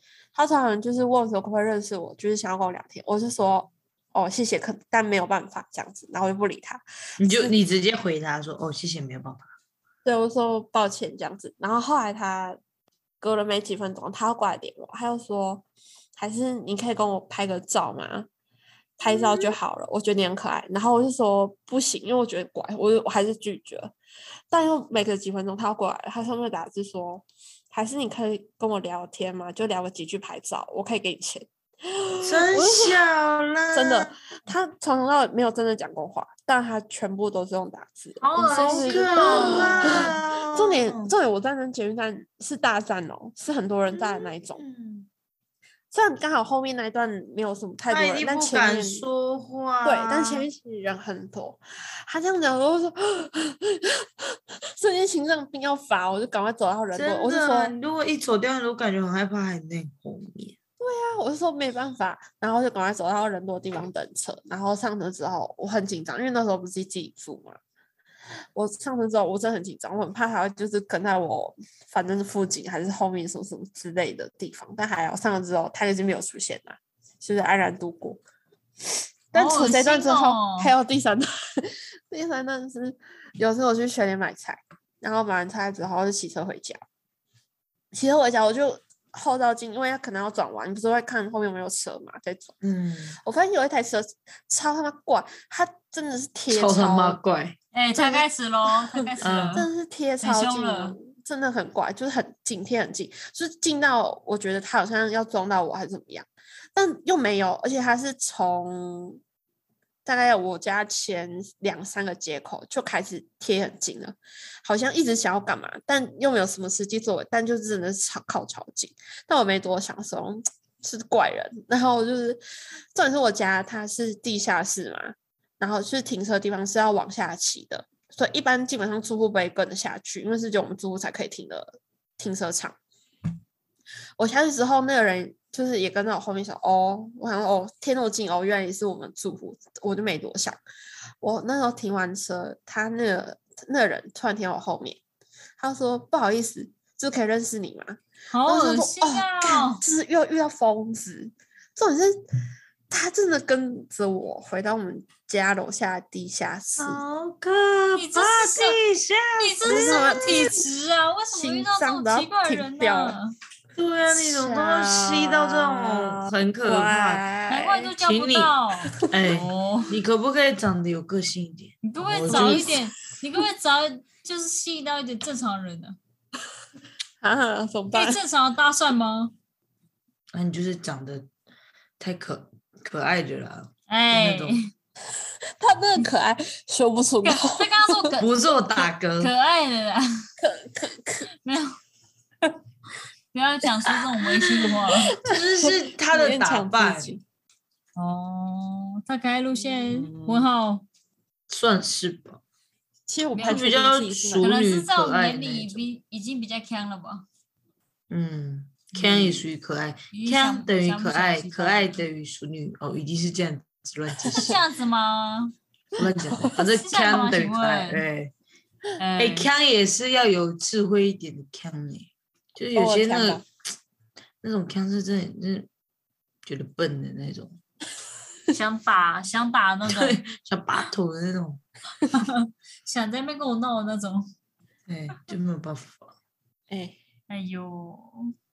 他突然就是问我可不可以认识我，就是想要跟我聊天，我就说哦谢谢，可但没有办法这样子，然后我就不理他。你就你直接回答说，哦，谢谢，没有办法。对，我说抱歉这样子。然后后来他隔了没几分钟，他又过来点我，他又说还是你可以跟我拍个照吗？拍照嗯就好了，我觉得你很可爱。然后我就说不行，因为我觉得怪，我就我还是拒绝了。但又没隔几分钟，他又过来了，他上面打字说还是你可以跟我聊天吗？就聊个几句拍照，我可以给你钱。真小啦，真啊的，他从头到尾没有真的讲过话，但他全部都是用打字。好我恶终于心哦重点重点，我站在捷运站是大站哦，是很多人站的那一种。嗯虽然刚好后面那一段没有什么太他多一人，定但不前面敢说啊话，对，但前面其实人很多。他这样讲，我就说， 瞬间心脏病要发，我就赶快走到人真多，的，我就说，你如果一走掉，你都感觉很害怕，还在后面。我就说没办法，然后就赶快走到人多的地方等车。然后上车之后，我很紧张，因为那时候不是自己住嘛。我上车之后，我真的很紧张，我很怕他就是跟在我，反正是附近还是后面什么什么之类的地方。但还好，上车之后他已经没有出现了，就是安然度过。但好除了恶这段心之后，哦还有第三段，第三段是有时候我去全联买菜，然后买完菜之后就骑车回家。骑车回家，我就后照镜，因为他可能要转弯，你不是会看后面有没有车嘛，在转。嗯，我发现有一台车超他妈怪，它真的是贴超超，他妈怪，哎，他开始喽，他开始了嗯。真的是贴太超凶近了的，真的很怪，就是很紧贴很近，就是近到我觉得他好像要撞到我还是怎么样，但又没有，而且他是从大概我家前两三个街口就开始贴很近了，好像一直想要干嘛，但又没有什么实际作为，但就真的是超靠超近。但我没多想说，嗯是怪人。然后就是，重点是我家它是地下室嘛，然后就是停车的地方是要往下骑的，所以一般基本上住户不会跟得下去，因为是只有我们住户才可以停的停车场。我下去之后，那个人就是也跟在我后面想，哦，我想说哦，天那么近哦，原来也是我们住户，我就没多想。我那时候停完车，他那个那个人突然停我后面，他说不好意思，就可以认识你吗？好然后恶就心说哦，干啊！就是又遇到疯子。重点是，他真的跟着我回到我们家楼下的地下室，啊好可你这怕！是什地下，你这是什么体质啊？为什么遇到这种奇怪的人心脏都要停掉呢了？对啊，你怎么都要吸到这种，很可怕。难难怪都叫请不你到。哎， 哦，你可不可以长得有个性一点？你可不可我以早就一点？你可不可以早就是吸引到一点正常人 呢？啊，怎么可以办？正常的搭讪吗？那啊你就是长得太可可爱的啦，哎，那种他他真的可爱，说 不出口。刚刚说可不是我打嗝可。爱的啦， 没有，不要讲出这种违心的 话。就是是他有的点打抢自扮，己哦，大概路线嗯问号，算是吧。其实我没不有太就确比定较自己是可熟哪个能是女在我可们爱眼的那里一种比已经比较强了吧？嗯，can 也属于可爱你，can 想等于想不可想爱，知可道爱等于熟女哦，一定是这样子乱解是 释这样子吗？乱讲的，反正是这样吗 can 等于请可爱，问对，哎哎，can 也是要有智慧一点的 can 呢，就是有哦些，can 那个吧那种 can 是真的就是觉得笨的那种，想打想打那种，对，像拔头的那种，想在那边跟我闹的那种。对，就没有办法。哎，哎呦，